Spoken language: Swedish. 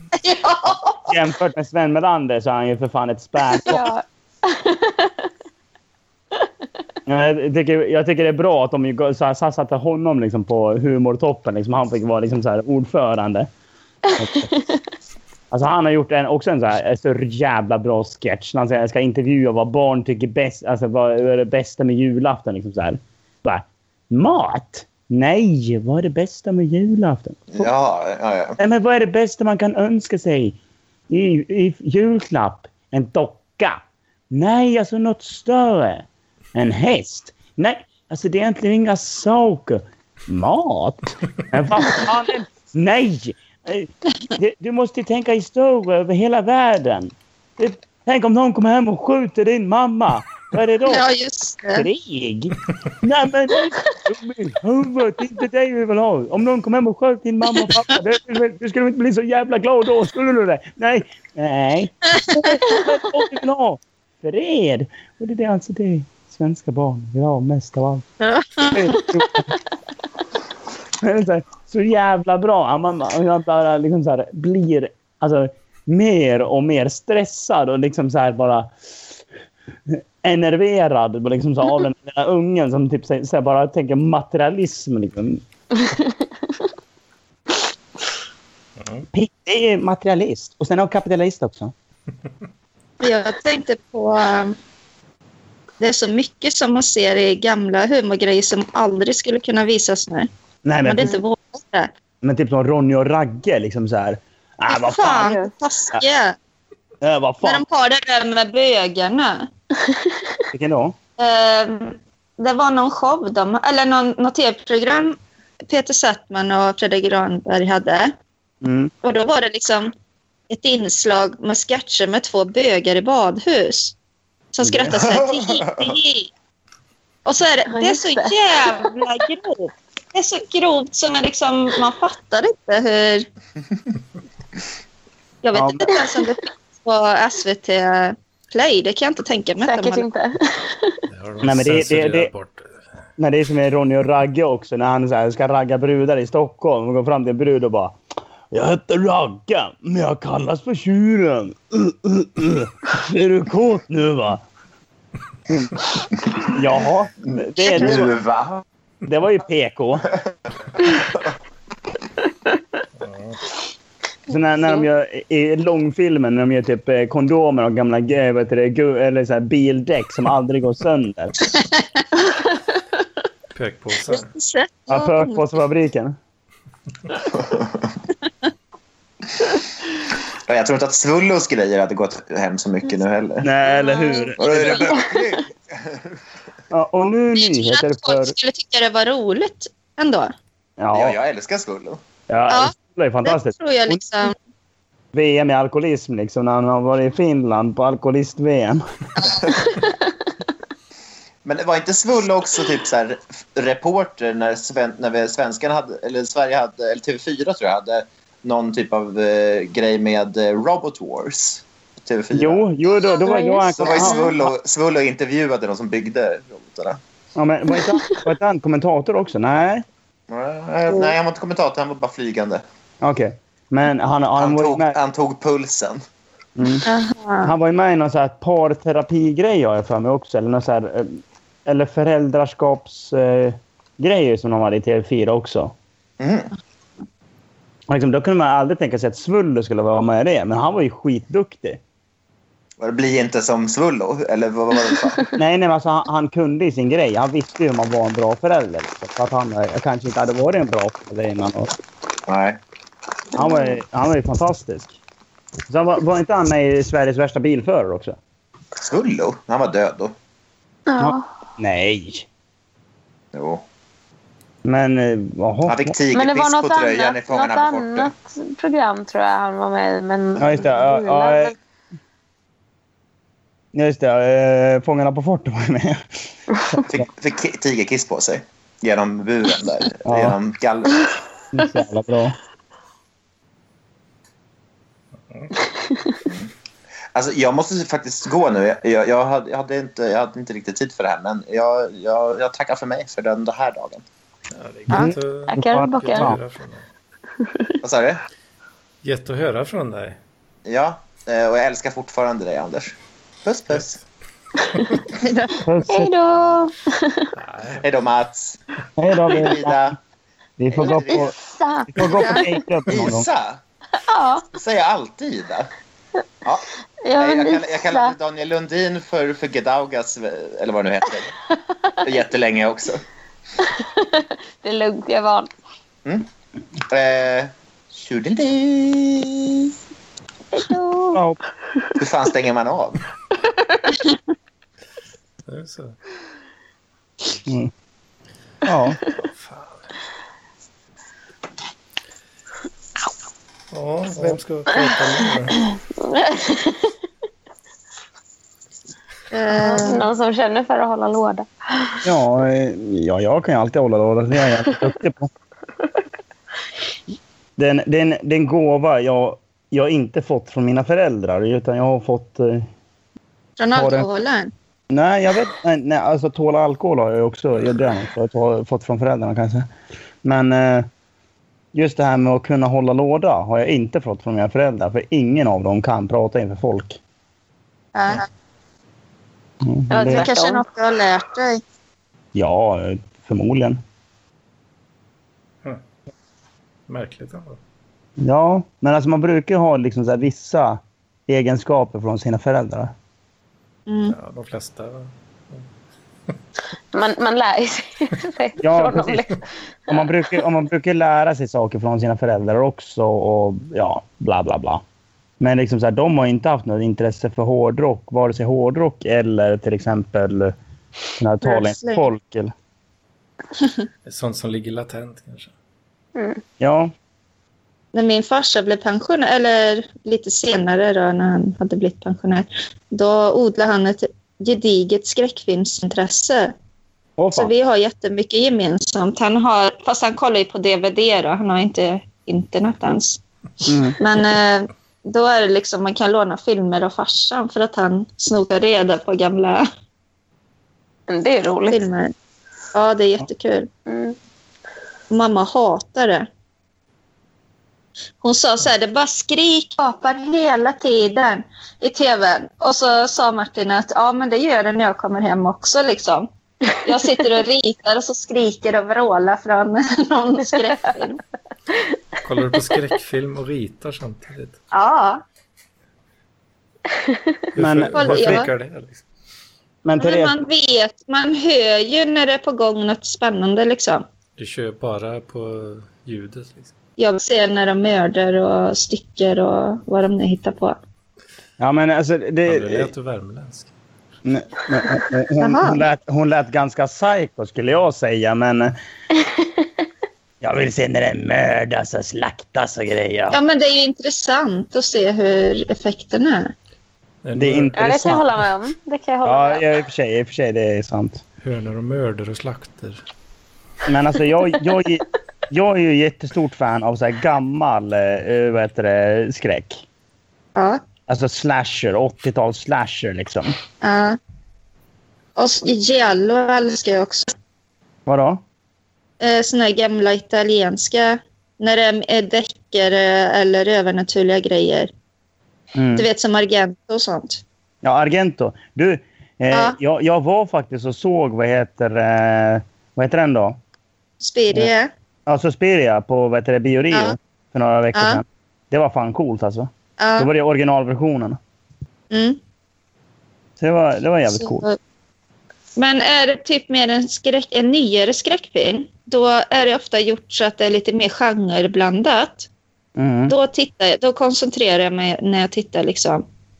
Ja. Jämfört med Sven Melander så är han ju för fan ett spärr. Ja. Jag tycker, jag tycker det är bra att de ju så här, satsade honom liksom på humortoppen. Liksom, han fick vara liksom så här, ordförande. Alltså, han har gjort en, också en så, här, så jävla bra sketch. När han säger, jag ska intervjua vad barn tycker bäst, alltså, vad är det bästa med julafton. Liksom, så här. Bara, Mat? Nej, vad är det bästa med julafton? Ja, ja, ja. Nej, men vad är det bästa man kan önska sig i, i julklapp? En docka? Nej, alltså något större. En häst? Nej, alltså det är egentligen inga saker. Mat? Men vad fan är... Nej! Eh, det- Du måste ju tänka i större över hela världen. Det- Tänk om någon kommer hem och skjuter din mamma. Vad är det då? ja, just det. Krig? Nej men dum i huvudet, det är inte det vi vill ha. Om någon kom hem och sköt din mamma och pappa, det, det, du skulle inte bli så jävla glad då, skulle du det? Nej. Nej. Det är vad vi vill ha. Fred. Och det är alltså det svenska barn vill ha mest av allt. Det är så här, Så jävla bra. Man, man, jag bara liksom så här, blir alltså, mer och mer stressad och liksom så här bara enerverad liksom så av den där ungen som typ så så här, bara tänker materialism. Liksom. Pick, det är materialist. Och sen är hon kapitalist också. Jag tänkte på... um, Det är så mycket som man ser i gamla humorgrejer som aldrig skulle kunna visas nu. Nej, Man men, hade inte vågat det. men typ som Ronny och Ragge. Liksom så här. Ah, vad fan. Fan, taskiga. Äh, vad När fan. de har det där med bögarna. Vilken då? Ehm, det var någon show, de, eller någon, något tv-program Peter Settman och Fredrik Granberg hade. Mm. Och då var det liksom ett inslag med sketcher med två bögar i badhus. Som skrattar så här. "Tihi, tihi." Och så är det, Ja, det är just så det. jävla grovt. Det är så grovt som man liksom, man fattar inte hur... Jag vet Ja, inte ens om det finns på SVT Play. Det kan jag inte tänka mig. att de Säkert hade- inte. Det har de Nej, men det- det- censurerat det- bort. Nej, det är som med Ronny och Ragge också. När han så här, ska ragga brudar i Stockholm och går fram till en brud och bara Jag heter Ragge, men jag kallas för Tjuren. Uh, uh, uh. Är du kåt nu va? Jaha, det är du. Nu va? Det var ju PK. Så när, när de gör, i långfilmen, när de gör typ eh, kondomer och gamla eh, vad heter det, gu, eller så här, bildäck som aldrig går sönder. Pökpåsar. Ja, Pökpåsefabriken. Ja, Jag tror inte att Svullos grejer hade gått hem så mycket nu heller. Nej, eller hur? Och då är det- Ja, och nu nyheter att för... folk skulle tycka det var roligt ändå. Ja, Ja, jag älskar Svullo. ja, det är fantastiskt. Det tror jag liksom. VM i alkoholism, liksom, när han har varit i Finland på alkoholist-VM. Men det var inte Svullo också typ så här, f- reporter när, sven, när vi, svenskarna hade, eller Sverige hade, eller TV4 tror jag hade någon typ av eh, grej med eh, Robot Wars. på TV4. Jo, jo då, då var jag... Så var ju Svullo, Svullo intervjuade de som byggde robotarna. Ja, men var inte han, var inte han kommentator också? Nej. Nej, Eh, Nej, han var inte kommentator, han var bara flygande. Okej. Men han, han, Han var ju tog, med, han tog pulsen. han var ju med i någon så här parterapigrej har jag för mig också. Eller, någon så här, eh, eller föräldraskapsgrejer eh, som de hade i TV4 också. Mm. Och Liksom, då kunde man aldrig tänka sig att Svullo skulle vara med i det. Men han var ju skitduktig. Var det bli inte som Svullo? Eller vad var det? för- Nej, nej, men alltså, han, han kunde ju sin grej. Han visste ju hur man var en bra förälder. Liksom. För att han eh, kanske inte hade varit en bra förälder innan. Och Nej. han, var ju, han var ju fantastisk. Sen var, var inte han med i Sveriges värsta bilförare också? Svullo? Han var död då. Ja. Nej. Jo. Men eh, jaha. Han fick Men det var tigerpiss på något tröjan i annat, något Fångarna på fortet. annat program tror jag han var med i. Men... Ja, just det. Ja, ja, eh, ja, just det. Eh, Fångarna på fortet var ju med. Fick, fick ki- tigerkiss på sig. Genom buren där. Ja. Genom gallret. Det är Så jävla bra. Alltså, jag måste faktiskt gå nu. Jag, jag, jag, hade, jag, hade inte, jag hade inte riktigt tid för det här. Men jag, jag, jag tackar för mig för den, den här dagen. Ja, det är gött, att, Tackar och gött, att bockar. höra från dig. Vad sa du? gött att höra från dig. Ja. eh, Och jag älskar fortfarande dig, Anders. Puss, puss. Puss. Hej då! Hej då, Mats. Hej då. Hej, Vi, Ida. vi får gå på, Issa! vi får gå på makeup någon gång. Isa. Ja, Säger jag alltid Ida. Ja, jag jag, vill kall, jag kallade Issa. Daniel Lundin för, för Gedaugas, eh, eller vad det nu heter. Jättelänge också. Det är lugnt, jag är van. Eh, tjodelej. Hej då! Ja, Hur fan stänger man av? Det är så. Ja. Ja, vem ska prata med nu? eh, Någon som känner för att hålla låda. Ja, eh, ja, jag kan ju alltid hålla låda. Det är jag jävligt duktig på. Den, den, den gåva jag, jag inte fått från mina föräldrar, utan jag har fått... eh, Från Har det. alkoholen. Nej, jag vet nej, nej, alltså tåla alkohol har jag också. Jag det har jag fått- har fått från föräldrarna kanske. Men eh, just det här med att kunna hålla låda har jag inte fått från mina föräldrar. För ingen av dem kan prata inför folk. Ja. Mm, Ja, Det det, tack. kanske är något du har lärt dig. ja eh, förmodligen. Märkligt ändå. Ja, men alltså man brukar ju ha liksom så här vissa egenskaper från sina föräldrar. Mm. Ja, de flesta. va? Man, man lär ju sig Ja, från dem. precis. liksom. Och man, brukar, och man brukar lära sig saker från sina föräldrar också och ja, bla bla bla. Men liksom så här, de har inte haft något intresse för hårdrock, vare sig hårdrock eller till exempel såna här tala inför Wrestling. folk. Eller, Det är Sånt som ligger latent kanske. ja, När min farsa blev pensionär, eller lite senare då när han hade blivit pensionär, då odlade han ett gediget skräckfilmsintresse. och Så fan. vi har jättemycket gemensamt. Han har, fast han kollar ju på DVD då, han har inte internet ens. Mm. Men eh, då är det liksom, man kan låna filmer av farsan för att han snokar reda på gamla Men Det är roligt. filmer. Ja, det är jättekul. Mm. Och mamma hatar det. Hon sa så här, det bara skrik apar hela tiden i tvn. Och så sa Martin att ja, men det gör det när jag kommer hem också liksom. Jag sitter och ritar och så skriker och vrålar från någon skräckfilm. Kollar du på skräckfilm och ritar samtidigt? Ja, Hur, Men- hur, hur funkar det? Liksom? Men men Therese, man vet, man hör ju när det är på gång något spännande liksom. Du kör bara på ljudet. Liksom. Jag ser när de mördar och stycker och vad de nu hittar på. ja, men alltså, det, Ja, du lät du värmländsk. Nej, nej, nej, Hon, Jaha. hon, lät, hon lät ganska psycho skulle jag säga, men... eh, Jag vill se när det mördas och slaktas och grejer. Ja, men det är ju intressant att se hur effekten är. Nej, Det är inte Ja, det kan jag sant. hålla med om. Det kan jag hålla Ja, med om. ja, i och för sig, i och för sig, det är sant. Hönor och mörder och slakter. Men alltså jag, jag, jag är ju jättestort fan av så här gammal, eh, vad heter det, skräck. Ja. Alltså slasher, 80-tals slasher liksom. ja. Och s- giallo älskar jag också. Vadå? Eh, Såna här gamla italienska. När det är deckare eller övernaturliga grejer. Mm. Du vet som Argento och sånt. Ja, Argento. Du, eh, Ja. jag, jag var faktiskt och såg, vad heter, eh, vad heter den då? Spirie. Ja, Alltså, Suspiria på vad heter det, Bio Rio Ja. för några veckor Ja. sedan. Det var fan coolt alltså. Då Ja. var det originalversionen. Mm. Så det var, det var jävligt Så- coolt. Men är det typ mer en, skräck, en nyare skräckfilm, då är det ofta gjort så att det är lite mer genreblandat. Mm. Då, tittar jag, då koncentrerar jag mig när jag tittar. Liksom.